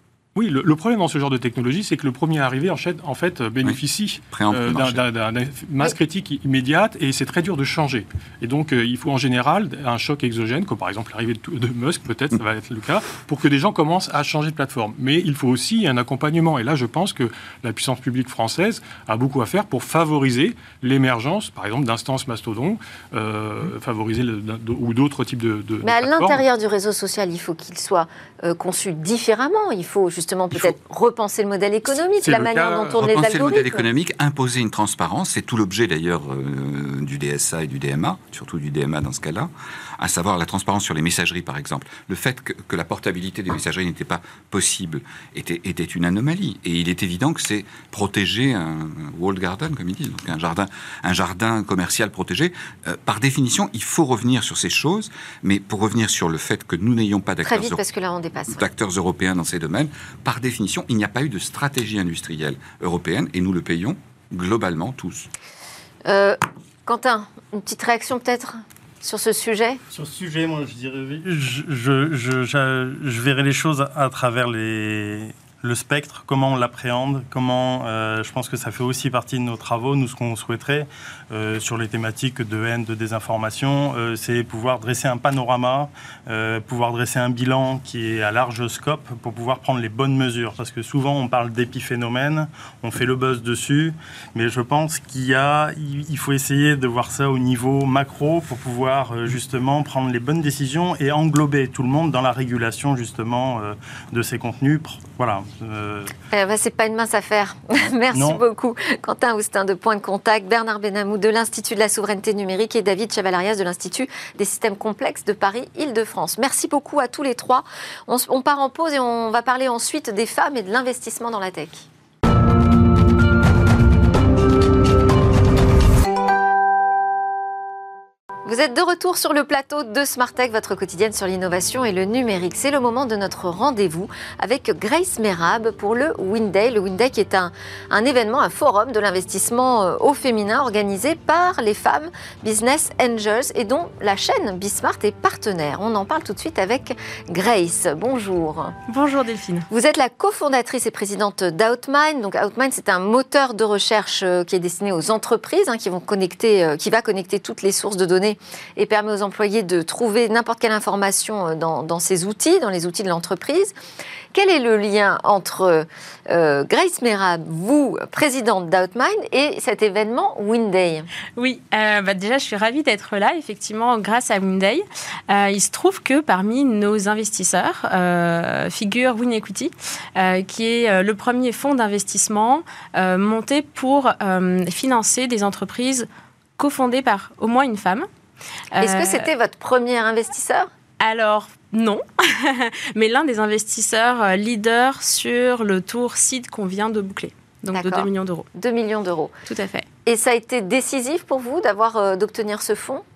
oui, le, problème dans ce genre de technologie, c'est que le premier arrivé, en fait, en fait bénéficie euh, d'une masse critique immédiate et c'est très dur de changer. Et donc, euh, il faut en général un choc exogène, comme par exemple l'arrivée de, Musk, peut-être, ça va être le cas, pour que des gens commencent à changer de plateforme. Mais il faut aussi un accompagnement. Et là, je pense que la puissance publique française a beaucoup à faire pour favoriser l'émergence, par exemple, d'instances mastodon, euh, favoriser ou d'autres types de, de Mais à l'intérieur du réseau social, il faut qu'il soit conçu différemment. Il faut justement justement peut-être repenser le modèle économique, la manière dont on les algorithmes. le modèle économique, imposer une transparence, c'est tout l'objet d'ailleurs euh, du DSA et du DMA, surtout du DMA dans ce cas-là à savoir la transparence sur les messageries, par exemple. Le fait que, la portabilité des messageries n'était pas possible était, était, une anomalie. Et il est évident que c'est protéger un, walled garden, comme ils disent, donc un jardin, un jardin commercial protégé. Euh, par définition, il faut revenir sur ces choses, mais pour revenir sur le fait que nous n'ayons pas d'acteurs, d'acteurs européens dans ces domaines, par définition, il n'y a pas eu de stratégie industrielle européenne, et nous le payons globalement tous. Euh, Quentin, une petite réaction peut-être? Sur ce sujet Sur ce sujet, moi, je dirais, je, je, je, je verrais les choses à travers les, le spectre, comment on l'appréhende, comment, euh, je pense que ça fait aussi partie de nos travaux, nous ce qu'on souhaiterait euh, sur les thématiques de haine, de désinformation, euh, c'est pouvoir dresser un panorama, pouvoir dresser un bilan qui est à large scope pour pouvoir prendre les bonnes mesures, parce que souvent on parle d'épiphénomènes, on fait le buzz dessus, mais je pense qu'il y a, il faut essayer de voir ça au niveau macro pour pouvoir justement prendre les bonnes décisions et englober tout le monde dans la régulation justement de ces contenus. Voilà, euh... bah, c'est pas une mince affaire. Merci beaucoup. Quentin Oustin de Point de Contact, Bernard Benamou de l'Institut de la souveraineté numérique et David Chavalarias de l'Institut des systèmes complexes de Paris-Île-de-France. Merci beaucoup à tous les trois. on part en pause et on va parler ensuite des femmes et de l'investissement dans la tech. Vous êtes de retour sur le plateau de Smartech, votre quotidienne sur l'innovation et le numérique. C'est le moment de notre rendez-vous avec Grace Merab pour le Winday. Le Winday qui est un, un événement, un forum de l'investissement euh, au féminin organisé par les femmes Business Angels et dont la chaîne Bismart est partenaire. On en parle tout de suite avec Grace. Bonjour. Bonjour Delphine. Vous êtes la cofondatrice et présidente d'Outmind. Donc Outmind, c'est un moteur de recherche euh, qui est destiné aux entreprises hein, qui vont connecter, euh, qui va connecter toutes les sources de données et permet aux employés de trouver n'importe quelle information euh, dans, ces outils, dans les outils de l'entreprise. Quel est le lien entre euh, Grace Merab, vous, présidente d'Outmind, et cet événement Winday? Oui, euh, bah déjà, je suis ravie d'être là, effectivement, grâce à Winday. il se trouve que parmi nos investisseurs figure Win Equity, qui est le premier fonds d'investissement monté pour financer des entreprises cofondées par au moins une femme. Est-ce que euh, c'était votre premier investisseur? Alors, non, mais l'un des investisseurs euh, leaders sur le tour CID qu'on vient de boucler. donc de 2 millions d'euros. 2 millions d'euros. Tout à fait. Et ça a été décisif pour vous d'avoir d'obtenir ce fonds?